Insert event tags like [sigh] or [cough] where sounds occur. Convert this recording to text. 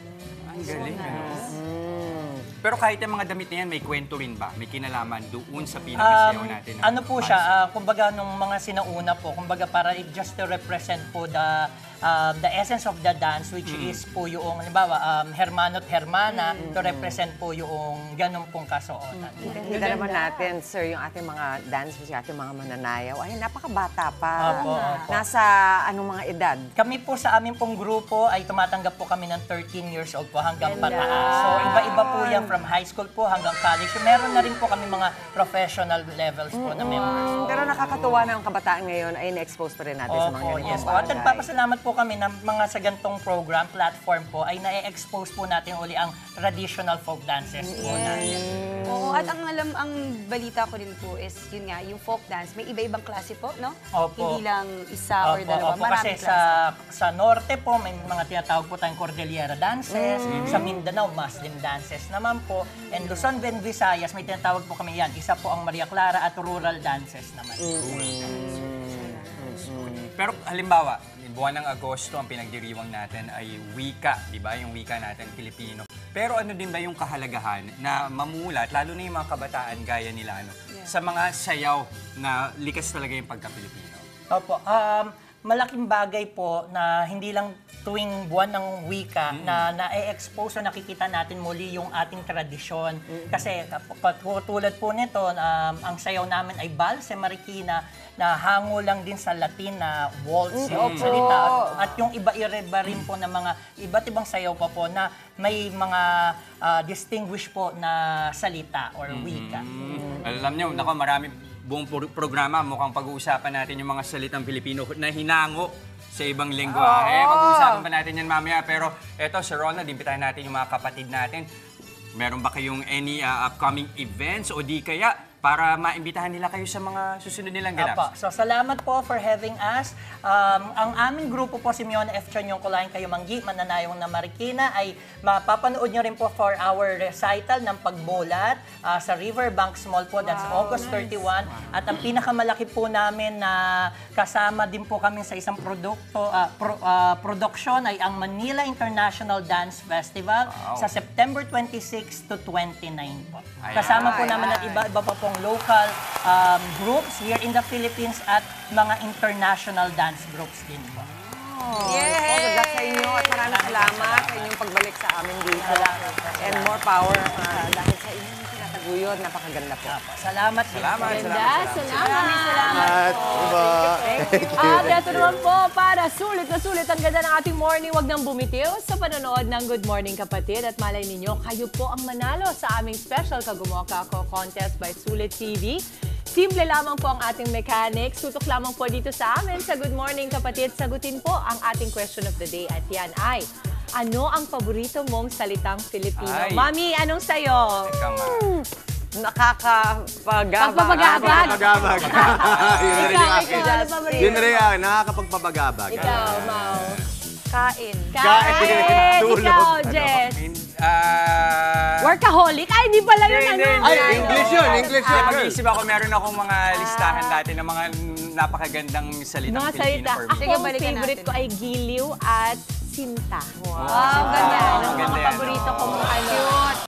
Ang galing, ano? Pero kahit yung mga damit na yan, may kwento rin ba? May kinalaman doon sa pinakasayaw Um, natin? na ano po siya, ah, kumbaga nung mga sinauna po, kumbaga para it just to represent po the uh, the essence of the dance which Mm. is po yung halimbawa um, hermano at hermana to represent po yung ganun pong kasuotan. Kita naman natin, sir, yung ating mga dance, yung ating mga mananayaw. Ay, napakabata pa. Opo, opo. Nasa anong mga edad? Kami po sa aming pong grupo ay tumatanggap po kami ng 13 years old po hanggang pataas. So iba-iba po yan from high school po hanggang college. Meron na rin po kami mga professional levels po na members po. Pero nakakatuwa na ang kabataan ngayon ay na-expose pa rin natin sa mga Opo, ganitong yes po. At bagay. nagpapasalamat po kami ng mga sa gantong program, platform po, ay na-expose po natin uli ang traditional folk dances po natin. Oo, at ang alam, ang balita ko din po is, yun nga, yung folk dance, may iba-ibang klase po, no? Opo. Hindi lang isa or dalawa, opo, maraming kasi klase. sa sa norte po may mga tinatawag po tayong Cordillera dances, Mm. sa Mindanao Muslim dances naman po, and Luzon and Visayas may tinatawag po kami yan. Isa po ang Maria Clara at rural dances naman. Pero halimbawa, buwan ng Agosto, ang pinagdiriwang natin ay wika, di ba? Yung wika natin, Pilipino. Pero ano din ba yung kahalagahan na mamulat, lalo na yung mga kabataan gaya nila, ano, sa mga sayaw na likas talaga yung pagka-Pilipino? Opo. Um, malaking bagay po na hindi lang tuwing buwan ng wika na na-expose o nakikita natin muli yung ating tradisyon. Kasi kap- tulad po nito, um, ang sayaw namin ay Balse Marikina na hango lang din sa Latin na waltz yung salita. At yung iba-iba rin po na mga iba't ibang sayaw pa po na may mga ah, distinguished po na salita or wika. Alam niyo, nako marami buong pro- programa mukhang pag-uusapan natin yung mga salitang Pilipino na hinango sa ibang lingwahe. Pag-uusapan pa natin yan mamaya. Pero eto, Sir Ronald, imbitahan natin yung mga kapatid natin. Meron ba kayong any uh, upcoming events o di kaya para maimbitahan nila kayo sa mga susunod nilang ganap? Apa. So, salamat po for having us. Um, ang aming grupo po, Simeon F. Chanyong Kulayan Kayo Manggi, Mananayong na Marikina, ay mapapanood nyo rin po for our recital ng pagbulat ah, sa Riverbanks Mall po. That's August 31. At ang pinakamalaki po namin na kasama din po kami sa isang produkto, ah, pro- ah, production ay ang Manila International Dance Festival sa September 26 to 29 po. Kasama po namin at iba-iba pa pong local um, groups here in the Philippines at mga international dance groups din po. Yes! Oh, good luck sa inyo at maraming salamat sa inyong pagbalik sa amin dito. And more power uh, dahil sa tinataguyod. Napakaganda po. Salamat. Salamat, Ganda, salamat. Maraming salamat. At, diba? At ito naman po, para sulit na sulit ang ganda ng ating morning, wag nang bumitiw sa panonood ng Good Morning Kapatid. At malay ninyo, kayo po ang manalo sa aming special Kagumoka Ako Contest by Sulit TV. Simple lamang po ang ating mechanics. Tutok lamang po dito sa amin sa Good Morning Kapatid. Sagutin po ang ating question of the day. At yan ay, ano ang paborito mong salitang Filipino? Ay. Mami, anong sayo? Ika nga. Nakakapagabang. Pagpapagabag. Pagpapagabag. [laughs] Yun rin yung akin. ikaw, ano paborito? Yun rin yung nakakapagpapagabag. Ikaw, Mau. Kain. Kain! Tulog. Ikaw, Jess. Ah, Workaholic? Ay, hindi pala yun, Hindi, ano? Ay, English yun, English yun. mag-iisip ako, meron akong mga listahan dati ng mga napakagandang salitang Mga Pilipino salita. for Ako, me. Balikan favorite natin. ko ay giliw at sinta. Wow. Wow, ganda. Ang Ganda mga paborito oh. kong ano.